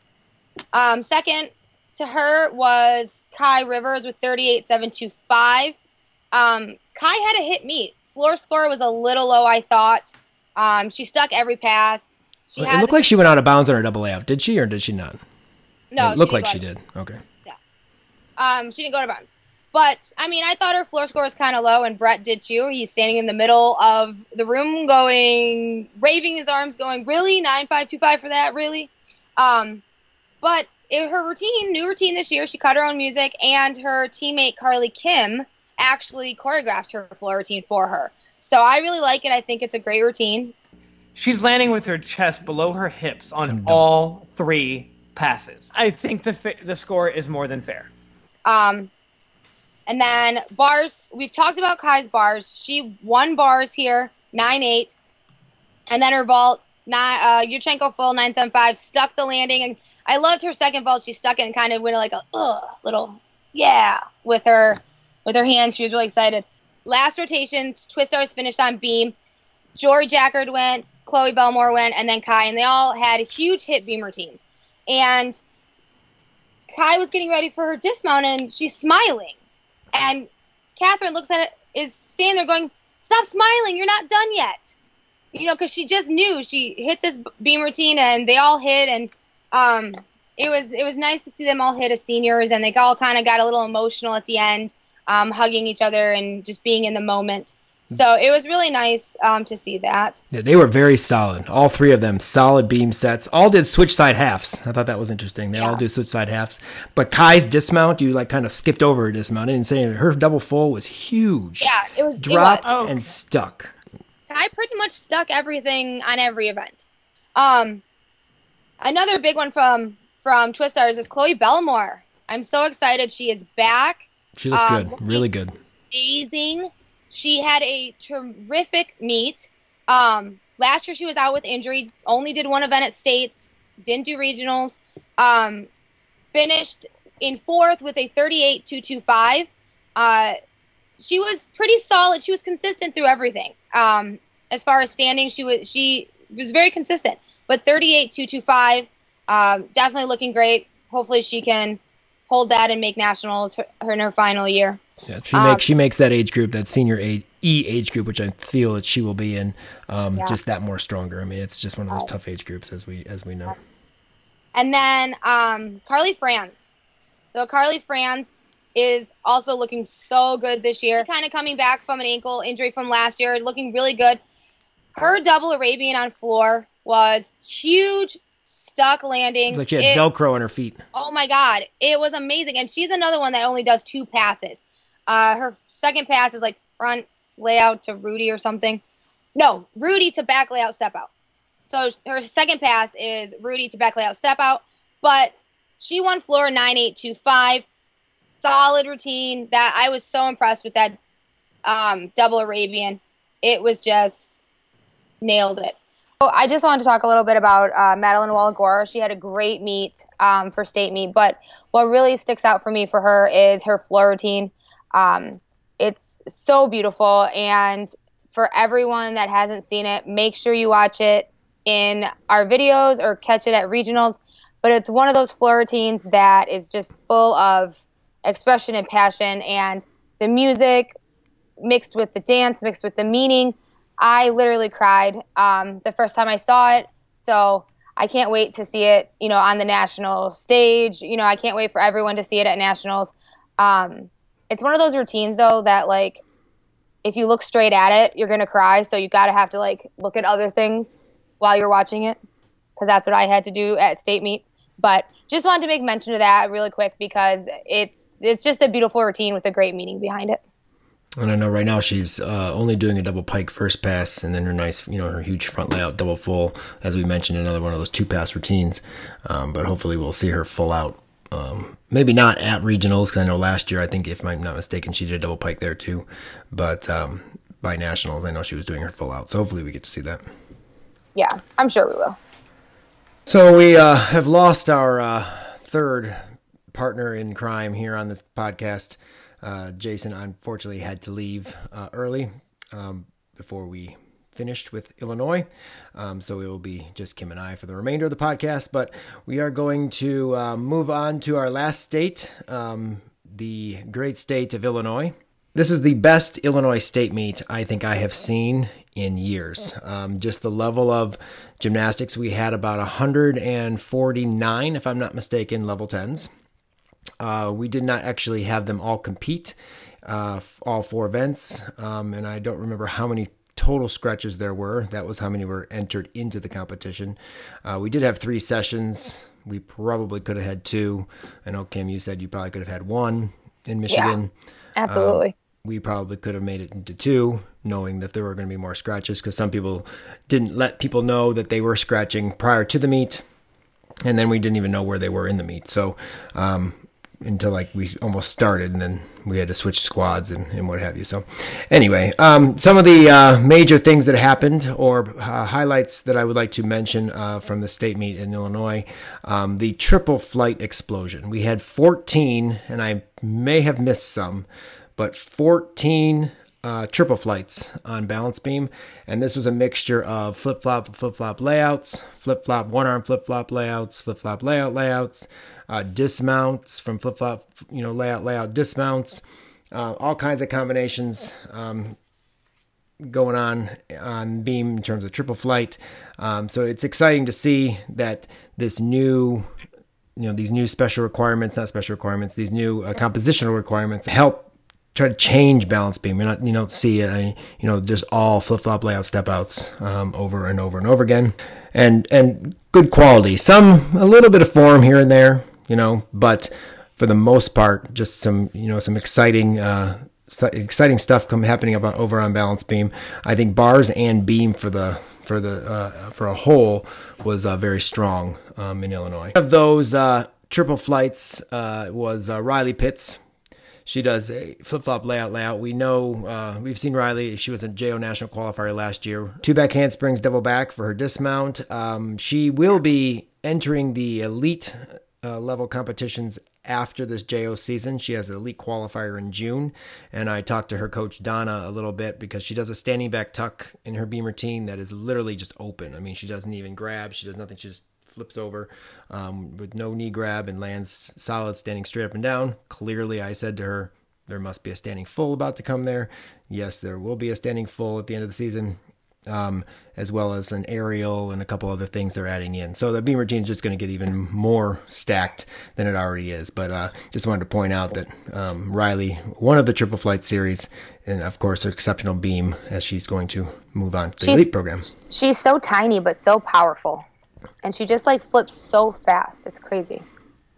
Um, second to her was Kai Rivers with 38.725. Um, Kai had a hit meet. Floor score was a little low, I thought. Um, she stuck every pass. She it looked like she went out of bounds on her double layout. Did she or did she not? no, it looked like she did. Okay. Um, she didn't go to bounds. But I mean, I thought her floor score was kind of low, and Brett did too. He's standing in the middle of the room, going, waving his arms, going, "Really, nine five two five for that? Really?" Um, but in her routine, new routine this year, she cut her own music, and her teammate Carly Kim actually choreographed her floor routine for her. So I really like it. I think it's a great routine. She's landing with her chest below her hips on all three passes. I think the fa- the score is more than fair. Um, and then bars, we've talked about Kai's bars. She won bars here, 9 8. And then her vault, nine, uh, Yurchenko full, 975, stuck the landing. And I loved her second vault. She stuck it and kind of went like a little, yeah, with her with her hands. She was really excited. Last rotation, Twistars finished on beam. Jory Jackard went, Chloe Belmore went, and then Kai. And they all had huge hit beam routines. And Kai was getting ready for her dismount and she's smiling. And Catherine looks at it, is standing there going, Stop smiling, you're not done yet. You know, because she just knew she hit this beam routine and they all hit and um it was it was nice to see them all hit as seniors and they all kind of got a little emotional at the end, um, hugging each other and just being in the moment. So it was really nice um, to see that. Yeah, they were very solid. All three of them, solid beam sets. All did switch side halves. I thought that was interesting. They all do switch side halves. But Kai's dismount, you like kind of skipped over her dismount. I didn't say. Her double full was huge. Yeah, it was Dropped It was. Oh. and stuck. I pretty much stuck everything on every event. Um, another big one from from Twist Twistars is Chloe Belmore. I'm so excited she is back. She looked Um, good. Really good. Amazing. She had a terrific meet. Um, last year she was out with injury. Only did one event at states. Didn't do regionals. Um, finished in fourth with a 38.225. Uh, she was pretty solid. She was consistent through everything. Um, as far as standing, she was she was very consistent. But 38.225, um, definitely looking great. Hopefully, she can hold that and make nationals her, her in her final year. Yeah, she um, makes she makes that age group, that senior age, E age group, which I feel that she will be in, um, Yeah. just that more stronger. I mean, it's just one of those tough age groups as we as we know. And then um, Carly Franz. So Carly Franz is also looking so good this year. Kind of coming back from an ankle injury from last year, looking really good. Her double Arabian on floor was huge, stuck landing. It's like she had It- Velcro on her feet. Oh my God, it was amazing. And she's another one that only does two passes. Uh, her second pass is like front layout to Rudy or something. No, Rudy to back layout step out. So her second pass is Rudy to back layout step out. But she won floor 9825. Solid routine. That I was so impressed with that um, double Arabian. It was just nailed it. So I just wanted to talk a little bit about uh, Madeline Walagora. She had a great meet um, for state meet, but what really sticks out for me for her is her floor routine. Um, it's so beautiful, and for everyone that hasn't seen it, make sure you watch it in our videos or catch it at regionals. But it's one of those floor routines that is just full of expression and passion, and the music mixed with the dance, mixed with the meaning. I literally cried um, the first time I saw it. So I can't wait to see it, you know, on the national stage. You know, I can't wait for everyone to see it at nationals. Um, it's one of those routines though that like, if you look straight at it, you're gonna cry. So you gotta have to like look at other things while you're watching it, because that's what I had to do at state meet. But just wanted to make mention of that really quick because it's it's just a beautiful routine with a great meaning behind it. And I know right now she's uh, only doing a double pike first pass, and then her nice, you know, her huge front layout double full, as we mentioned, another one of those two pass routines. Um, but hopefully we'll see her full out. Um, maybe not at regionals, because I know last year I think, if I'm not mistaken, she did a double pike there too. But um, by nationals, I know she was doing her full out. So hopefully we get to see that. Yeah, I'm sure we will. So we uh, have lost our uh, third partner in crime here on this podcast. Uh, Jason unfortunately had to leave uh, early um, before we finished with Illinois. Um, so it will be just Kim and I for the remainder of the podcast. But we are going to uh, move on to our last state, um, the great state of Illinois. This is the best Illinois state meet I think I have seen in years. Um, just the level of gymnastics. We had about 149, if I'm not mistaken, level 10s. Uh, we did not actually have them all compete, uh, all four events, um, and I don't remember how many total scratches there were. That was how many were entered into the competition. Uh, we did have three sessions. We probably could have had two. I know Kim, you said you probably could have had one in Michigan. Absolutely. We probably could have made it into two, knowing that there were going to be more scratches because some people didn't let people know that they were scratching prior to the meet, and then we didn't even know where they were in the meet. So um, until like we almost started, and then we had to switch squads and, and what have you. So anyway, um, some of the uh, major things that happened or uh, highlights that I would like to mention uh, from the state meet in Illinois, um, the triple flight explosion. We had 14, and I may have missed some, but 14 uh, triple flights on balance beam, and this was a mixture of flip flop, flip flop layouts, flip flop, one arm flip flop layouts, flip flop layout layouts, uh, dismounts from flip flop, you know, layout layout dismounts, uh, all kinds of combinations um, going on on beam in terms of triple flight. Um, so it's exciting to see that this new you know these new special requirements not special requirements these new uh, compositional requirements help try to change balance beam. You're not you don't see uh, you know just all flip-flop layout step outs um, over and over and over again. And and good quality. Some a little bit of form here and there you know but for the most part just some you know some exciting uh exciting stuff come happening about over on balance beam i think bars and beam for the for the uh, for a whole was uh, very strong um, in Illinois. One of those uh, triple flights uh, was uh, Riley Pitts. She does a flip flop layout layout. We know uh, we've seen Riley. She was a JO national qualifier last year. Two back handsprings, double back for her dismount. Um, she will be entering the elite uh, level competitions after this JO season. She has an elite qualifier in June, and I talked to her coach Donna a little bit because she does a standing back tuck in her beam routine that is literally just open. I mean, she doesn't even grab. She does nothing. She just flips over um, with no knee grab and lands solid standing straight up and down. Clearly, I said to her, there must be a standing full about to come there. Yes, there will be a standing full at the end of the season, um, as well as an aerial and a couple other things they're adding in. So the beam routine is just going to get even more stacked than it already is. But uh, just wanted to point out that um, Riley, one of the triple flight series, and of course, her exceptional beam as she's going to move on to the She's- elite program. She's so tiny but so powerful, and she just like flips so fast. It's crazy.